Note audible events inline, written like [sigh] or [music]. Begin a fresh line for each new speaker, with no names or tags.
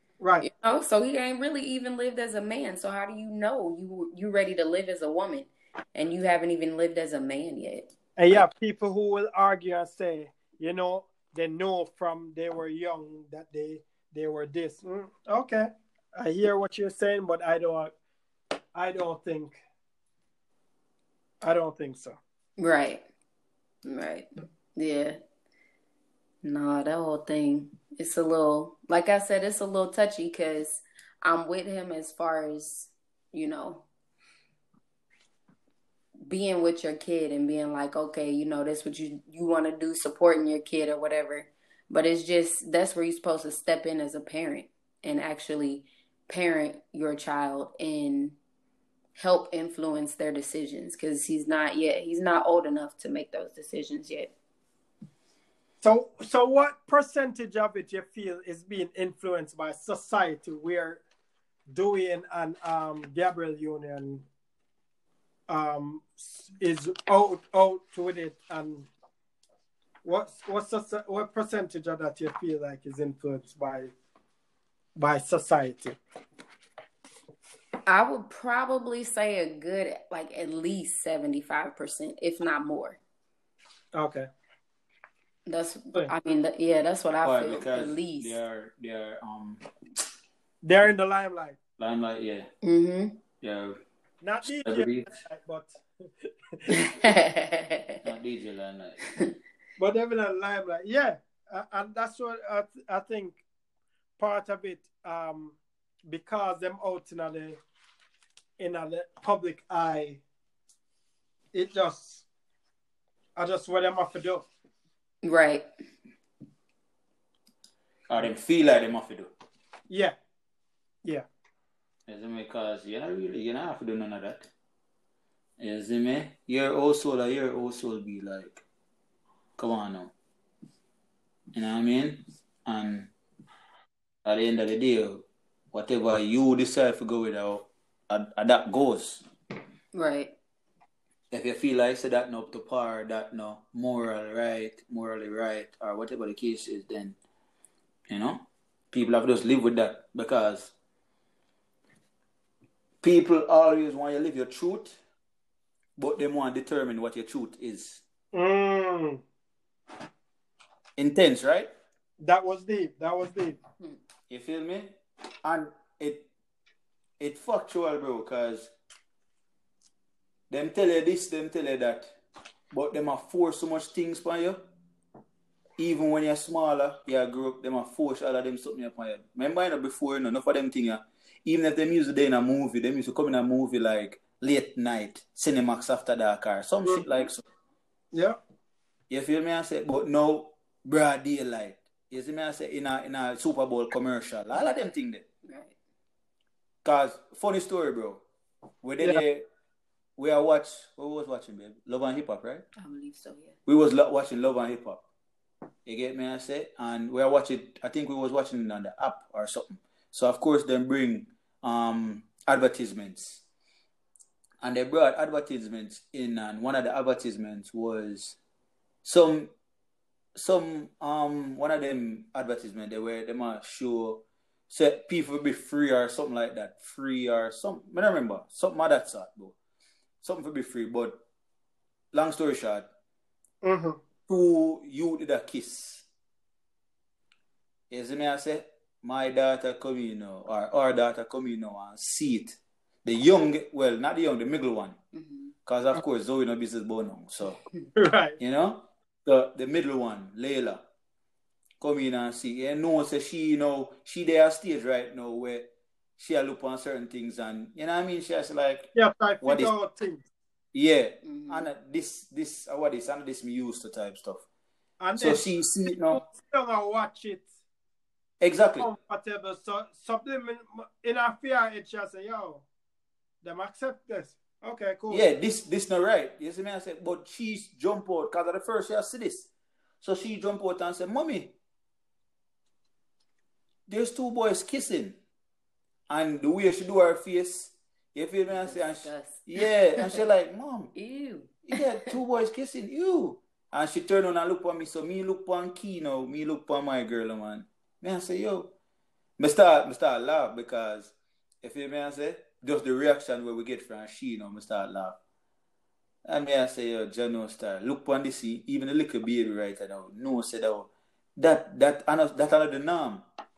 Right.
You know, so he ain't really even lived as a man. So how do you know you you ready to live as a woman, and you haven't even lived as a man yet?
And yeah, people who will argue and say, you know, they know from they were young that they they were this. Mm, okay, I hear what you're saying, but I don't. I don't think. I don't think so.
Right. Right. Yeah. No, that whole thing. It's a little, like I said, it's a little touchy because I'm with him as far as, you know, being with your kid and being like, okay, you know, that's what you you want to do, supporting your kid or whatever. But it's just that's where you're supposed to step in as a parent and actually parent your child and help influence their decisions because he's not yet he's not old enough to make those decisions yet.
So, so what percentage of it you feel is being influenced by society where Dwayne and um, Gabrielle Union um, is out out with it, and what what's what percentage of that you feel like is influenced by by society?
I would probably say a good like at least seventy five percent, if not more.
Okay.
That's I mean yeah, that's what I
Why?
feel
Because
at least.
they're they're um
They're in the limelight.
limelight, yeah,
Mm-hmm.
yeah,
Not DJ,
Celebrities.
but [laughs]
not DJ Limelite.
but they're in the limelight. Yeah, uh, and that's what I, th- I think part of it um because them out in the in the public eye. It just I just what them have to do.
right.
I Or them feel like them have to do.
Yeah, yeah.
You see me? Because you not really, you don't have to do none of that. You see me? Your old soul or your old soul be like, come on now. You know what I mean? And at the end of the day, whatever you decide to go with, uh, uh, that goes.
Right.
If you feel like say that no up to par, that no moral right, morally right, or whatever the case is, then you know, people have to just live with that because people always want you to live your truth, but they want to determine what your truth is.
Mm,
Intense, right?
that was deep. That was deep.
You feel me? And it it factual, bro, cause them tell you this, them tell you that, but them have force so much things upon you. Even when you're smaller, you grow up, them have force all of them something upon you. Remember, you know, before, you know, enough of them thing, yeah, even if them used to do in a movie, them used to come in a movie like late night, Cinemax after dark, or some shit like so.
Yeah.
You feel me? I say, but no broad daylight. You see me? I say in a in a Super Bowl commercial. All of them thing there. Cause funny story, bro. We did
Yeah.
a, we are watch. What we was watching, babe? Love and Hip Hop, right?
I believe so, yeah.
We was lo- watching Love and Hip Hop. You get me? I say, and we are watching. I think we was watching it on the app or something. So of course, them bring um advertisements, and they brought advertisements in, and one of the advertisements was some some um one of them advertisement they were they might show say people will be free or something like that. Free or some I don't remember. Something of that sort bro something will be free but long story short
Mm-hmm.
two you did a kiss. You see me I say? My daughter come in now or our daughter come in now and see it. The young well not the young the middle one.
Mm-hmm.
because of course Zoe no business born now so. [laughs]
Right.
you know, the the middle one, Layla, come in and see. And know say she, you know, she there stage right now where she a look on certain things and you know what I mean. She has like,
Yeah, I
What is-
things.
yeah,
Mhm.
and uh, this this uh, what is and this me used to type stuff.
And
So
then
she see it now
and watch it
exactly.
comfortable. So subliminal in a fear it just say, yo, them accept this. Okay, cool.
Yeah, this this not right. You see me? I said, but she jump out because at the first she see this, so she jump out and say, "Mommy, there's two boys kissing," and the way she do her face, you feel me? I say, and she, yeah, and she like, [laughs] "Mom,
Ew.
yeah, two boys kissing you," and she turn on and look for me. So me look on key now, me look for my girl, man. Me I say, yo, me start, me start laugh because you feel me? I say, just the reaction where we get from she, you know, me start laugh. And me I say, yo, Jano star, look on this, even a little baby right now, no say that, that, that, that, that another norm.